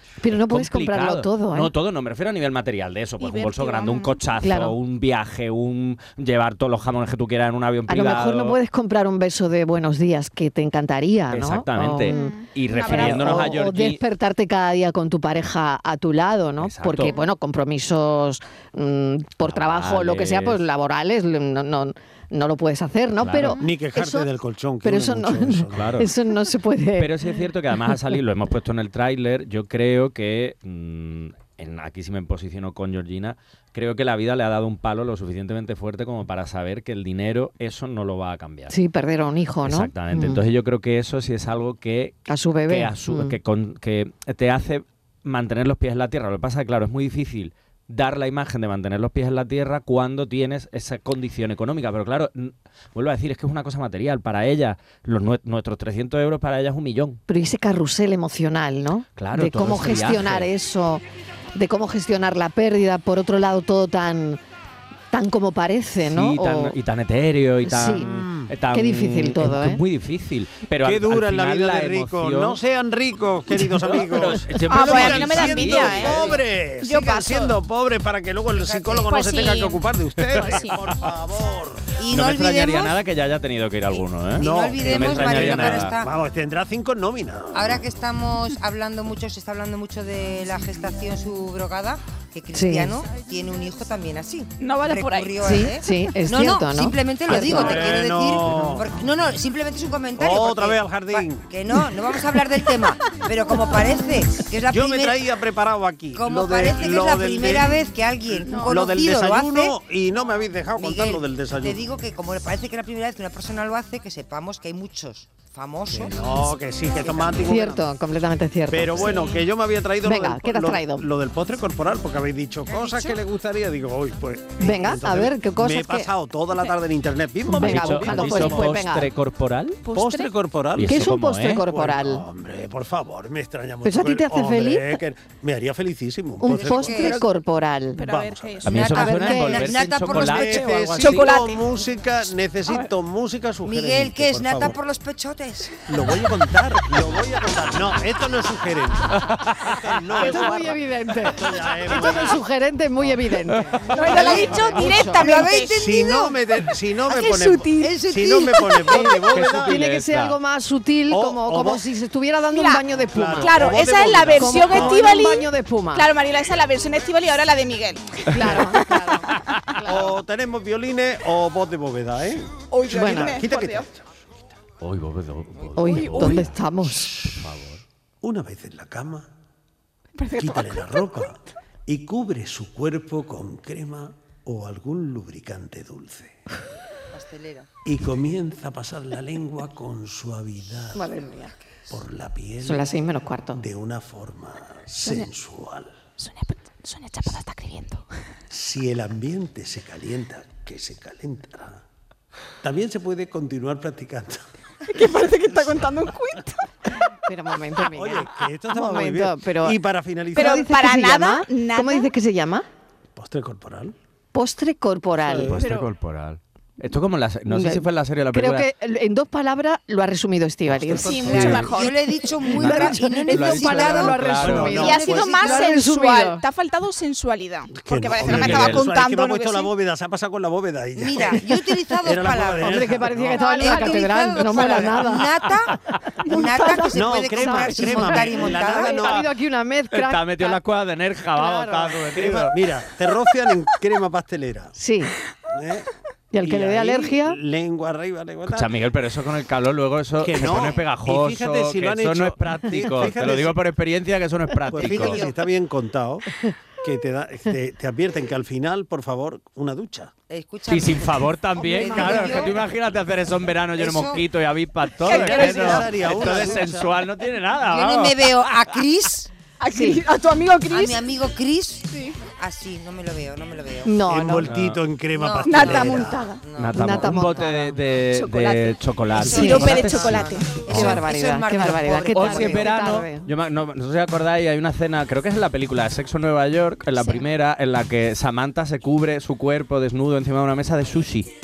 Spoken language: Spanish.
Pero no es puedes comprarlo complicado. todo, ¿eh? No, todo no, me refiero a nivel material de eso. Pues un bolso grande, un cochazo, Claro. un viaje, un llevar todos los jamones que tú quieras en un avión a lo privado. mejor no puedes comprar un beso de buenos días que te encantaría, ¿no? Exactamente. O un- Y refiriéndonos o- a o Georgie, despertarte cada día con tu pareja a tu lado, ¿no? Porque, bueno, compromisos mm, por trabajo o lo que sea, pues laborales, no, no, no lo puedes hacer, ¿no? Pero Ni quejarte eso- del colchón. que Pero une eso no, mucho eso. Claro. eso no se puede. Pero sí es cierto que además al salir, lo hemos puesto en el tráiler, yo creo que, mm, en, aquí sí me posiciono con Georgina, creo que la vida le ha dado un palo lo suficientemente fuerte como para saber que el dinero, eso no lo va a cambiar. Sí, perder a un hijo, ¿no? Exactamente. Mm. Entonces yo creo que eso sí es algo que... A su bebé. Que, a su- Mm. que con- que te hace mantener los pies en la tierra. Lo que pasa es que, claro, es muy difícil dar la imagen de mantener los pies en la tierra cuando tienes esa condición económica. Pero claro, n- vuelvo a decir, es que es una cosa material. Para ella, los nue- nuestros 300 euros para ella es un millón. Pero ese carrusel emocional, ¿no? Claro, De todo cómo ese gestionar viaje. eso, de cómo gestionar la pérdida, por otro lado, todo tan, tan como parece, ¿Eh, ¿no? Sí, tan- O- y tan etéreo y Sí. Mm. tan... eh, tan- Qué difícil todo, es ¿eh? Muy difícil. Pero Qué al- al dura es la final vida la de ricos. emoción- No sean ricos, queridos No, amigos. pero siempre Ah, lo pues a mí no me da Sigan envidia, siendo ¿eh? Pobres. Yo Sigan siendo pobres para que luego el psicólogo Pues no se sí. tenga que ocupar de ustedes. Pues sí. Por favor. Y no no, me extrañaría olvidemos, nada que ya haya tenido que ir alguno, ¿eh? y no olvidemos, me extrañaría Mariano, que ahora nada. está- Vamos, tendrá cinco nóminas. ahora que estamos hablando mucho, se está hablando mucho de la gestación subrogada, que Cristiano tiene un hijo también así. No vale por ahí. Recurrió a- Sí, ¿eh? sí, es no, cierto, ¿no? no, simplemente lo Cierto. digo, te quiero decir. Bueno. porque- no, no, simplemente es un comentario. Otra porque- vez al jardín. Que no, no vamos a hablar del tema, pero como parece que es la Yo me primera. traía preparado aquí. Como Lo de- parece que lo es la del- primera vez que alguien, un lo del conocido, lo desayuno hace. y no me habéis dejado contar Miguel, lo del desayuno. Te digo que como parece que es la primera vez que una persona lo hace, que sepamos que hay muchos famosos. No, Oh, que sí, que esto es más antiguo que Cierto, completamente cierto. Pero bueno, que yo me había traído, Venga, lo, del, ¿qué te has lo- traído? lo del postre corporal, porque habéis dicho cosas que le gustaría. Digo, hoy pues. Venga, a entonces, ver, ¿qué cosas Me he que- pasado toda la tarde en internet. Mismo Venga, mismo, buscando, mismo, pues, mismo. pues, venga. ¿Postre corporal? ¿eh? ¿Postre corporal? ¿Y ¿Qué eso es un cómo postre es? corporal? Bueno, hombre, por favor, me extraña mucho. ¿Pero eso a ti te hace Hombre, feliz? que me haría felicísimo. Un postre postre corporal. corporal. Vamos ver. A mí eso me A ver, suena a ¿qué? envolverse en Nata por los chocolate o algo así. Necesito música, necesito música sugerente. Miguel, ¿qué es por nata favor. por los pechotes? Lo voy a contar, lo voy a contar. No, esto no es sugerente. Esto no Esto es barra. muy evidente. ya es Esto no es sugerente, es muy evidente. Me lo ha dicho directamente. ¿Lo habéis Si entendido? no me, de- si no me Es pone, sutil. Es si sutil. no me pone voz de bóveda, Tiene que ser algo más sutil, O- como, o como voz- si se estuviera dando un Mira, baño de espuma. claro, Claro, o voz de esa es la bóveda. versión Como- como Estivali. un baño de espuma. Claro, Mariela, esa es la versión Estivali y ahora la de Miguel. o tenemos violines o voz de bóveda, ¿eh? Uy, Bueno, violines, quita, por quita. Dios. Uy, bo- bo- bo- Oye, Uy, ¿dónde uy. estamos? Una vez en la cama, quítale la ropa y cubre su cuerpo con crema o algún lubricante dulce. Pastelero. Y comienza a pasar la lengua con suavidad Madre mía. por la piel Son las seis menos cuarto. de una forma sensual. Sonia Chapada está escribiendo. Si el ambiente se calienta, que se calentará, también se puede continuar practicando. Que parece que está contando un cuento. Pero un momento, Miguel. Oye, que esto está Un muy momento, bien. Ah, pero- y para finalizar, ¿Cómo dices que se llama? ¿Cómo dices que se llama? postre corporal. Postre corporal. Postre corporal. Esto como la se- no sé si fue en la serie o la Creo película. que en dos palabras lo ha resumido Estivali. Sí, mucho mejor. Yo le he dicho muy Lo ha rápido. dicho- y no he lo ha dicho necesitado- Lo ha resumido. Claro, no, y ha pues- sido más lo ha sensual. resumido. Te ha faltado sensualidad. Que Porque no, parece que me hombre, estaba que eso, Es que me contando. ha ¿no? puesto que la sí? bóveda, se ha pasado con la bóveda. Y ya. Mira, yo he utilizado dos Era la palabras. palabra. Hombre, que parecía que estaba en He una utilizado catedral. dos No mola palabras. nada. Nata, nata que se No, puede crema, comprar sin crema. montar y La montar. nata Ha no. habido aquí una mezcla. Está metido en la escuela de Nerja, vamos, Claro. está Crema, sometido. mira, te rocian en crema pastelera. Sí. ¿eh? Y al que le dé ahí, alergia. Lengua arriba, lengua tal. O sea, Miguel, pero eso con el calor luego eso Que se no. pone pegajoso, Y fíjate si que lo han eso hecho- no es práctico. Te Fíjate lo digo si- por experiencia que eso no es práctico. Pues fíjate si está bien contado que te, da- te, te advierten que al final, por favor, una ducha. Escucha. Y sin favor también, Hombre, claro. Es yo- que tú imagínate hacer eso en verano lleno de Eso- mosquitos y avispas todo. ¿Qué es que crees no- que sería una Entonces ducha? sensual no tiene nada. Yo no vamos. me veo a Chris, A, Cris- a tu amigo a mi Chris. amigo Chris, así, no me lo veo, no me lo veo. No, no. Envueltito en crema No. pastelera. Nata montada. Nata, Nata un bote de, de- de chocolate. Sí, Sirope de chocolate. chocolate. Qué barbaridad, qué barbaridad, qué Hoy tarde, si es qué verano, tarde. yo me- no, no sé si acordáis, hay una escena, creo que es en la película Sexo en Nueva York, en la primera, en la que Samantha se cubre su cuerpo desnudo encima de una mesa de sushi.